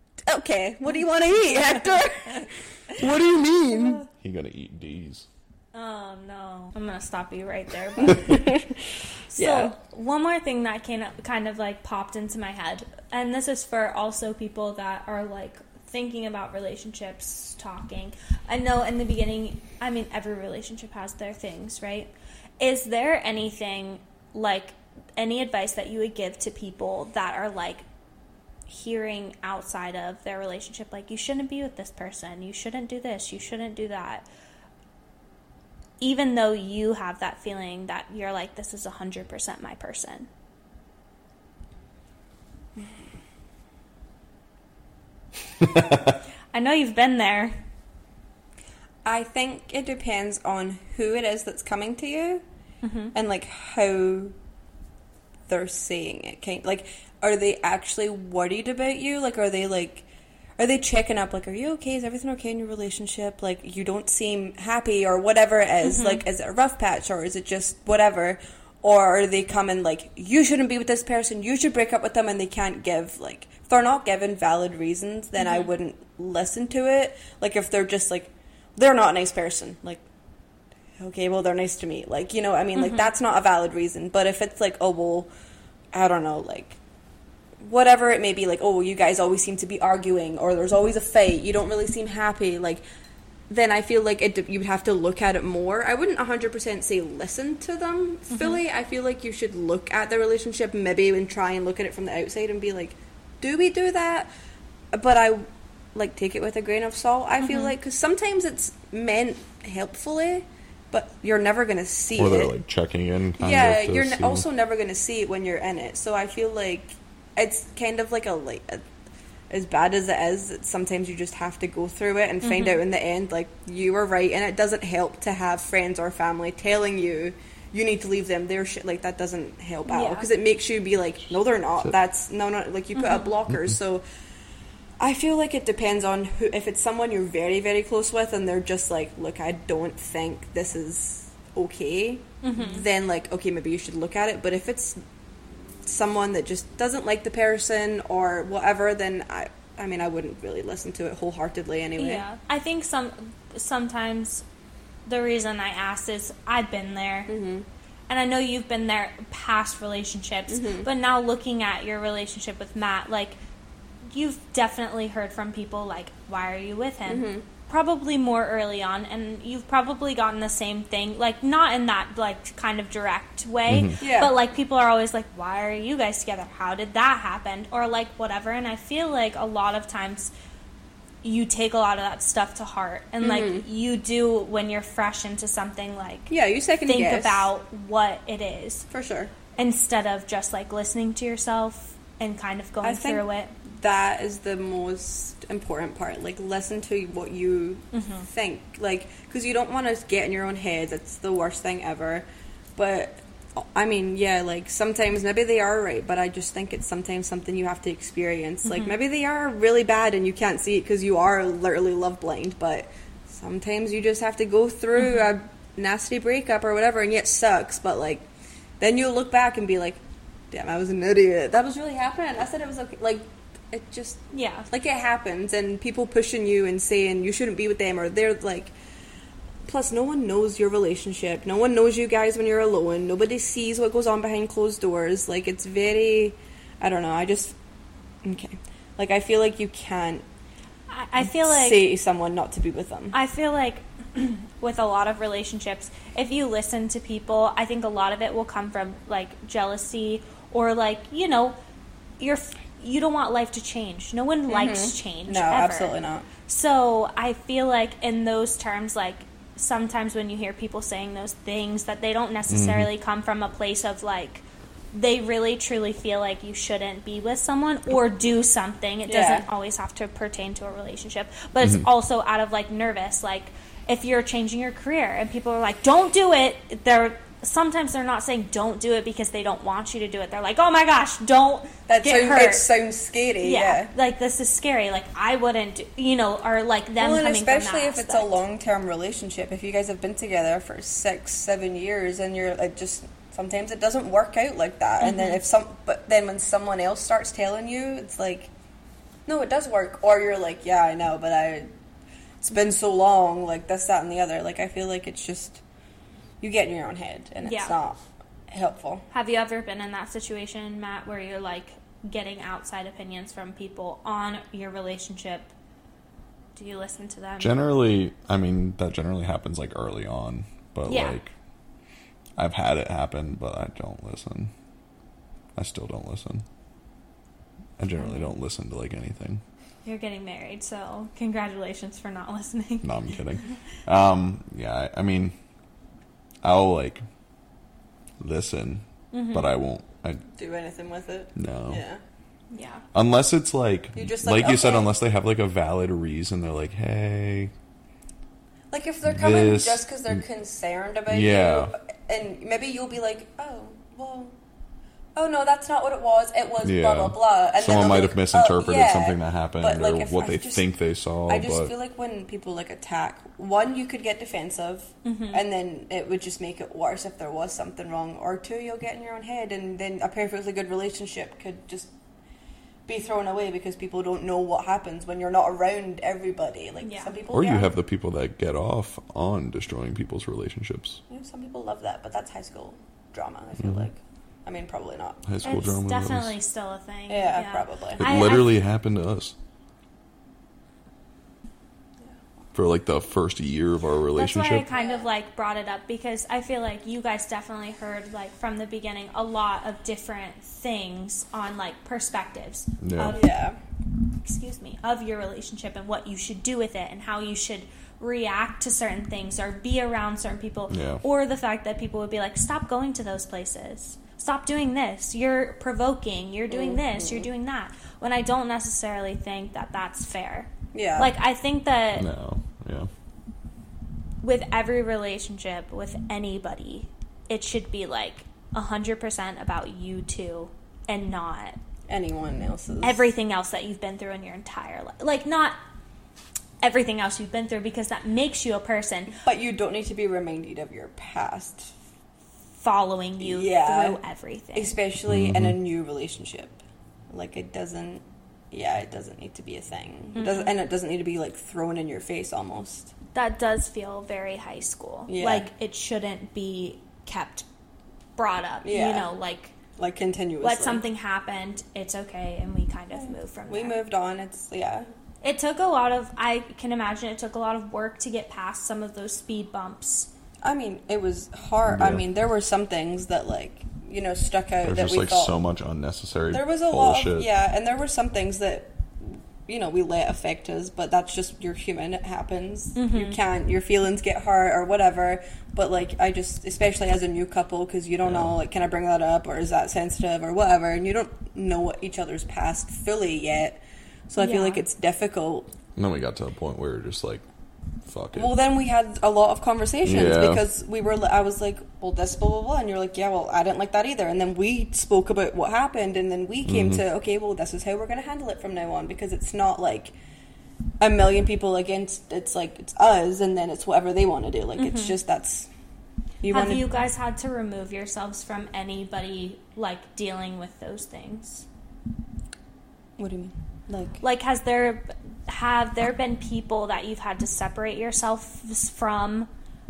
Okay. What do you want to eat, Hector? what do you mean? He gonna eat D's. Oh no! I'm gonna stop you right there. But. so Yeah. one more thing that came up, kind of like popped into my head, and this is for also people that are like thinking about relationships, talking. I know in the beginning, I mean, every relationship has their things, right? Is there anything like any advice that you would give to people that are like hearing outside of their relationship like you shouldn't be with this person. You shouldn't do this. You shouldn't do that. Even though you have that feeling that you're like this is 100% my person. I know you've been there. I think it depends on who it is that's coming to you mm-hmm. and like how they're saying it. Kind like, are they actually worried about you? Like, are they like, are they checking up? Like, are you okay? Is everything okay in your relationship? Like, you don't seem happy or whatever it is. Mm-hmm. Like, is it a rough patch or is it just whatever? Or are they coming like, you shouldn't be with this person, you should break up with them, and they can't give, like, if they're not given valid reasons, then I mm-hmm. wouldn't listen to it. Like, if they're just like, they're not a nice person, like, okay, well, they're nice to me. Like, you know, I mean, like, mm-hmm. that's not a valid reason. But if it's like, oh, well, I don't know, like, whatever it may be, like, oh, you guys always seem to be arguing, or there's always a fight, you don't really seem happy, like, then I feel like it, you would have to look at it more. I wouldn't 100% say listen to them mm-hmm. fully. I feel like you should look at the relationship maybe and try and look at it from the outside and be like, do we do that? But I like take it with a grain of salt. I feel mm-hmm. like because sometimes it's meant helpfully, but you're never gonna see Or they're it. like checking in. Kind yeah, of you're see- n- also never gonna see it when you're in it. So I feel like it's kind of like a like a, as bad as it is. Sometimes you just have to go through it and find mm-hmm. out in the end like you were right, and it doesn't help to have friends or family telling you. You need to leave them. They're shit. Like that doesn't help out Yeah. because it makes you be like, no, they're not. That's no, no. Like you put up mm-hmm. blockers. Mm-hmm. So I feel like it depends on who. If it's someone you're very, very close with, and they're just like, "Look, I don't think this is okay," then like, okay, maybe you should look at it. But if it's someone that just doesn't like the person or whatever, then I, I mean, I wouldn't really listen to it wholeheartedly anyway. Yeah, I think some sometimes the reason I asked is I've been there, Mm-hmm. and I know you've been there past relationships. Mm-hmm. But now looking at your relationship with Matt, like you've definitely heard from people like, "Why are you with him?" Mm-hmm. Probably more early on, and you've probably gotten the same thing, like not in that like kind of direct way, Yeah. but like people are always like, "Why are you guys together? How did that happen?" Or like whatever. And I feel like a lot of times you take a lot of that stuff to heart and like you do when you're fresh into something like Yeah, you second think guess. about what it is for sure. instead of just like listening to yourself and kind of going I think through it that is the most important part. Like, listen to what you Mm-hmm. think. Like, because you don't want to get in your own head. That's the worst thing ever. But I mean, yeah, like sometimes maybe they are right, but I just think it's sometimes something you have to experience. Like Mm-hmm. maybe they are really bad and you can't see it because you are literally love blind, but sometimes you just have to go through Mm-hmm. a nasty breakup or whatever, and yet it sucks. But like, then you'll look back and be like, "Damn, I was an idiot. That was really happening. I said it was okay." Like, it just Yeah. like it happens, and people pushing you and saying you shouldn't be with them, or they're like. Plus, no one knows your relationship. No one knows you guys when you're alone. Nobody sees what goes on behind closed doors. Like, it's very. I don't know. I just. Okay. Like, I feel like you can't I, I feel like say someone not to be with them. I feel like with a lot of relationships, if you listen to people, I think a lot of it will come from like jealousy or like you know, you're you don't want life to change. No one likes change. Mm-hmm. no, ever. absolutely not. So I feel like in those terms, like sometimes when you hear people saying those things, that they don't necessarily come from a place of like they really truly feel like you shouldn't be with someone or do something. It Yeah. doesn't always have to pertain to a relationship, but it's also out of like nervous, like if you're changing your career and people are like, "Don't do it," they're sometimes they're not saying don't do it because they don't want you to do it. They're like, "Oh my gosh, don't That get sounds, hurt." it sounds scary. yeah, Yeah. like this is scary. Like I wouldn't, you know, or like them Well, and coming especially if that it's a long term relationship. If you guys have been together for six, seven years, and you're like just sometimes it doesn't work out like that. And Mm-hmm. then if some, but then when someone else starts telling you, it's like, no, it does work. Or you're like, yeah, I know, but I, it's been so long, like this, that, and the other. Like I feel like it's just you get in your own head, and Yeah. it's not helpful. Have you ever been in that situation, Matt, where you're like getting outside opinions from people on your relationship? Do you listen to them? Generally, I mean, that generally happens like early on, but Yeah. like, I've had it happen, but I don't listen. I still don't listen. I generally don't listen to like anything. You're getting married, so congratulations for not listening. No, I'm kidding. Um, yeah, I, I mean, I'll like listen, Mm-hmm. but I won't. I Do anything with it? no. Yeah. Yeah. Unless it's like, You're just like, like, you said, unless they have like a valid reason, they're like, hey, Like if they're coming This- just because they're concerned about Yeah. you, and maybe you'll be like, oh, well, oh no, that's not what it was. It was Yeah. blah blah blah. And someone they'll might be have oh, misinterpreted oh, yeah. something that happened But, like, or what I they just- think they saw. I just but feel like when people like attack, one, you could get defensive, mm-hmm. and then it would just make it worse if there was something wrong. Or two, you'll get in your own head, and then a perfectly good relationship could just be thrown away because people don't know what happens when you're not around everybody. Like Yeah. some people, or you yeah. have the people that get off on destroying people's relationships. You know, some people love that, but that's high school drama. I feel mm-hmm. like. I mean, probably not. High school it's drama. was- definitely still a thing. Yeah, probably. It I- I- literally happened to us. For like the first year of our relationship, That's why I kind of like brought it up because I feel like you guys definitely heard like from the beginning a lot of different things on like perspectives Yeah. of Yeah. excuse me of your relationship and what you should do with it and how you should react to certain things or be around certain people Yeah. or the fact that people would be like stop going to those places stop doing this you're provoking you're doing mm-hmm. this you're doing that when i don't necessarily think that that's fair Yeah. like i think that No. Yeah. with every relationship with anybody, it should be like 100% about you two and not anyone else's. everything else that you've been through in your entire life. Like, not everything else you've been through because that makes you a person But you don't need to be reminded of your past, following you Yeah. through everything. especially in a mm-hmm. new relationship. Like it doesn't. Yeah, it doesn't need to be a thing. It doesn't, and it doesn't need to be like thrown in your face almost. that does feel very high school. Yeah. Like, it shouldn't be kept brought up. Yeah. You know, like, Like continuously. let something happened, it's okay, and we kind of move from We there. moved on. It's yeah. It took a lot of, I can imagine it took a lot of work to get past some of those speed bumps. I mean, it was hard. I mean, there were some things that like you know stuck out There's that just we like thought so much unnecessary there was a bullshit. lot of yeah, and there were some things that you know we let affect us, but that's just you're human. It happens. You mm-hmm. can't. Your feelings get hurt or whatever. But like I just, especially as a new couple, because you don't know like can I bring that up or is that sensitive or whatever, and you don't know what each other's past fully yet. So I Yeah. feel like it's difficult. And then we got to a point where we're just like, fuck it. Well, then we had a lot of conversations Yeah. because we were. I was like, "Well, this blah blah blah," and you're like, "Yeah, well, I didn't like that either." And then we spoke about what happened, and then we came Mm-hmm. to, "Okay, well, this is how we're going to handle it from now on," because it's not like a million people against. It's like it's us, and then it's whatever they want to do. Like it's just that's you Have want you guys had to remove yourselves from anybody like dealing with those things? What do you mean? Like Like, has there have there been people that you've had to separate yourself from